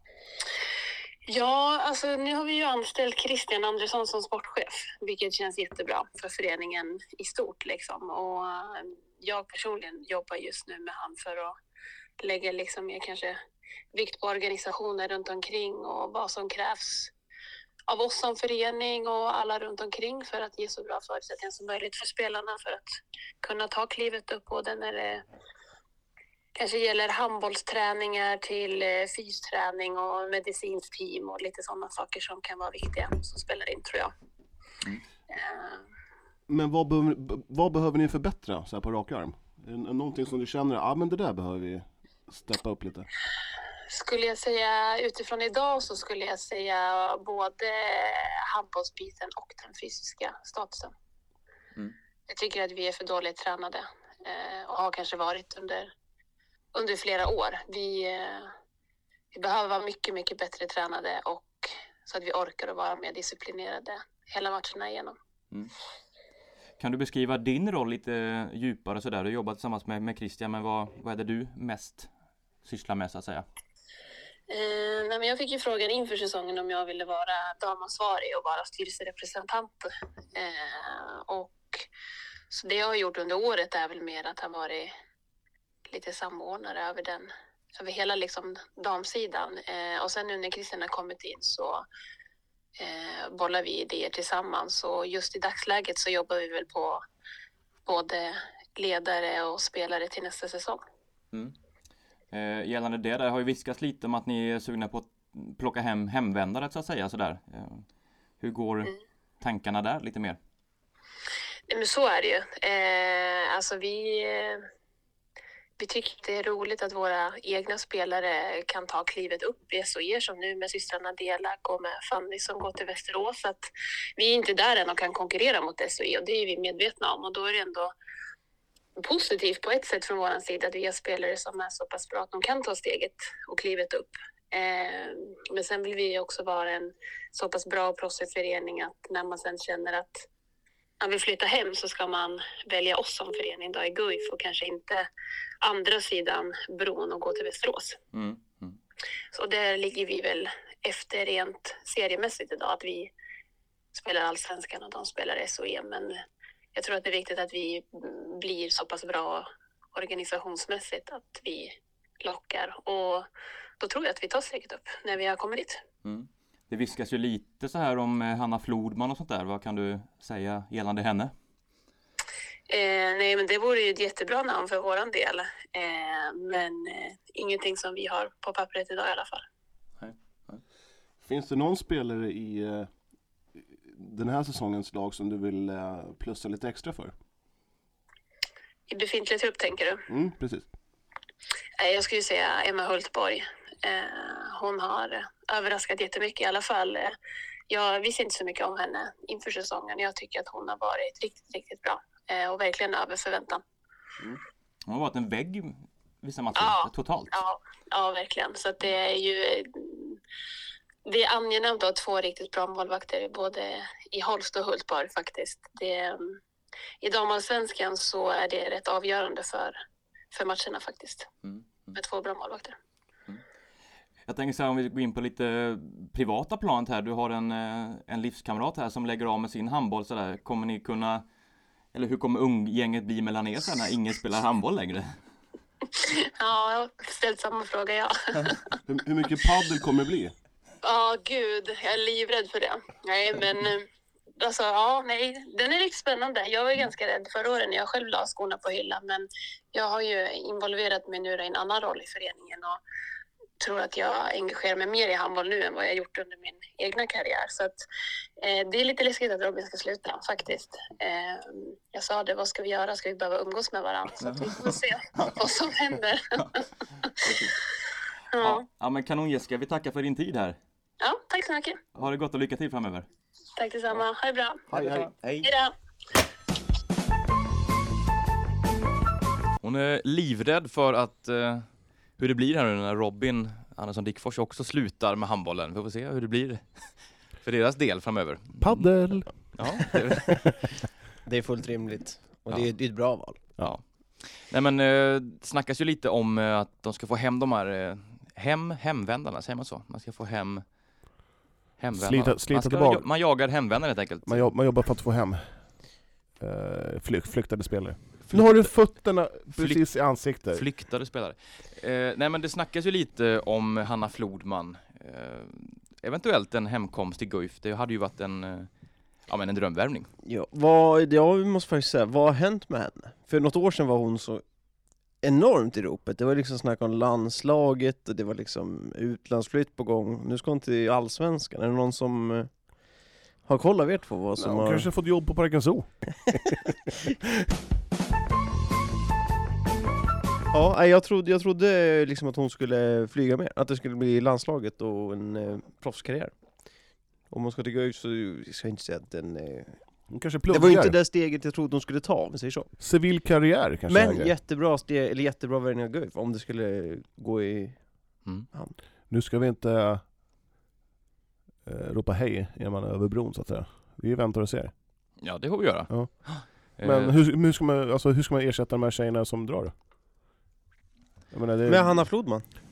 Ja, alltså nu har vi ju anställt Christian Andersson som sportchef, vilket känns jättebra för föreningen i stort liksom. Och eh, jag personligen jobbar just nu med han för att lägga liksom mer kanske vikt på organisationer runt omkring och vad som krävs av oss som förening och alla runt omkring för att ge så bra förutsättningar som möjligt för spelarna för att kunna ta klivet upp både när det kanske gäller handbollsträningar till eh, fysträning och medicinskt team och lite sådana saker som kan vara viktiga som spelar in tror jag. Eh, Men vad, be- b- vad behöver ni förbättra så här på rak arm? Är det n- någonting som du känner, ja ah, men det där behöver vi steppa upp lite? Skulle jag säga utifrån idag så skulle jag säga både handbollsbiten och den fysiska statusen. Mm. Jag tycker att vi är för dåligt tränade eh, och har kanske varit under, under flera år. Vi, eh, vi behöver vara mycket, mycket bättre tränade och så att vi orkar att vara mer disciplinerade hela matcherna igenom. Kan du beskriva din roll lite djupare sådär? Du jobbar tillsammans med, med Christian, men vad, vad är det du mest sysslar med så att säga? Eh, nej, men jag fick ju frågan inför säsongen om jag ville vara damansvarig och vara styrelserepresentant. Eh, och så det jag har gjort under året är väl mer att ha varit lite samordnare över den, över hela liksom damsidan. Eh, och sen nu när Christian har kommit in så eh, bollar vi idéer tillsammans och just i dagsläget så jobbar vi väl på både ledare och spelare till nästa säsong. Mm. Eh, gällande det, där har ju viskats lite om att ni är sugna på att plocka hem hemvändare så att säga sådär. Eh, hur går tankarna där lite mer? Nej, men så är det ju. Eh, alltså vi, eh, vi tycker att det är roligt att våra egna spelare kan ta klivet upp i SOE som nu med systrarna Delak och med Fanny som går till Västerås. Så Att vi är inte där än och kan konkurrera mot SOE och det är vi medvetna om och då är det ändå positivt på ett sätt från vår sida att vi har spelare som är så pass bra att de kan ta steget och klivet upp. Eh, men sen vill vi ju också vara en så pass bra och proffsig förening att när man sen känner att man vill flytta hem så ska man välja oss som förening då i Guif och kanske inte andra sidan bron och gå till Västerås. Mm. Så där ligger vi väl efter rent seriemässigt idag att vi spelar allsvenskan och de spelar SOE men jag tror att det är viktigt att vi mm, blir så pass bra organisationsmässigt att vi lockar och då tror jag att vi tar steget upp när vi har kommit dit. Mm. Det viskas ju lite så här om eh, Hanna Flodman och sånt där. Vad kan du säga gällande henne? Eh, nej, men det vore ju ett jättebra namn för våran del. Eh, men eh, ingenting som vi har på pappret idag i alla fall. Finns det någon spelare i eh, den här säsongens lag som du vill eh, plussa lite extra för? I befintlig trupp tänker du? Mm, precis. Eh, jag skulle säga Emma Hultborg. Eh, hon har överraskat jättemycket i alla fall. Eh, jag visste inte så mycket om henne inför säsongen. Jag tycker att hon har varit riktigt, riktigt bra eh, och verkligen över förväntan. Hon har varit en vägg vissa matcher totalt. Ja, ja verkligen. Så att det är ju... Det är angenämt att ha två riktigt bra målvakter både i Holst och Hultborg faktiskt. Det, mm, I damallsvenskan så är det rätt avgörande för, för matcherna faktiskt. Med två bra målvakter. Jag tänker så här om vi går in på lite eh, privata planet här. Du har en, eh, en livskamrat här som lägger av med sin handboll så där. Kommer ni kunna eller hur kommer umgänget bli mellan er sen när ingen spelar handboll längre? Ja, jag har ställt samma fråga jag. Hur, hur mycket paddel kommer det bli? Ja, gud, jag är livrädd för det. Nej, men eh, alltså, ja, nej, den är riktigt spännande. Jag var ju ganska rädd förra året när jag själv la skorna på hyllan, men jag har ju involverat mig nu då i en annan roll i föreningen och tror att jag engagerar mig mer i handboll nu än vad jag gjort under min egna karriär. Så att, eh, det är lite läskigt att Robin ska sluta faktiskt. Eh, jag sa det, vad ska vi göra? Ska vi behöva umgås med varandra? Så att vi får se vad som händer. ja. Ja men kanon Jessica, vi tackar för din tid här. ja, tack så mycket. Ha det gott och lycka till framöver. Tack detsamma. Ha det bra. Hej, hej. Hej. då. Hon är livrädd för att eh, hur det blir här nu när Robin Andersson Dickfors också slutar med handbollen. Vi får se hur det blir för deras del framöver. Paddel! Ja, det- Det är fullt rimligt. Och Ja. det, är, det är ett bra val. Ja. Nej men eh, det snackas ju lite om eh, att de ska få hem de här eh, hem, hemvändarna, säger man så? Man ska få hem hemvändarna. Slita- slita man, ska, tillbaka. man jagar hemvändare helt enkelt. Man, jobb, man jobbar för att få hem eh, flyk, flyktade spelare. Nu har du fötterna precis i ansiktet. Flyktade spelare. Eh, nej men det snackas ju lite om Hanna Flodman. Eh, eventuellt en hemkomst till Guif. Det hade ju varit en, eh, ja, men en drömvärvning. Ja, vad, jag måste faktiskt säga, vad har hänt med henne? För något år sedan var hon så enormt i ropet. Det var liksom snack om landslaget och det var liksom utlandsflytt på gång. Nu ska hon till Allsvenskan. Är det någon som eh, har koll av er två vad som Hon har... kanske fått jobb på Parken Zoo. Ja, nej, jag trodde, jag trodde eh, liksom att hon skulle flyga mer, att det skulle bli landslaget och en eh, proffskarriär. Om hon ska till Guif så ska jag inte säga att den... Eh... Hon kanske Det var ju inte pluggar. det steget jag trodde hon skulle ta, om vi säger så. Civil karriär kanske är Men grejen. jättebra, steg, eller jättebra värvning av Guif, om det skulle gå i... Mm. hamn. Nu ska vi inte eh, ropa hej när man är över bron så att säga. Vi väntar och ser. Ja det får vi göra. Ja. Eh, Men hur, men hur, ska man, alltså, hur ska man ersätta de här tjejerna som drar? Jag menar, det, Med Hanna Flodman?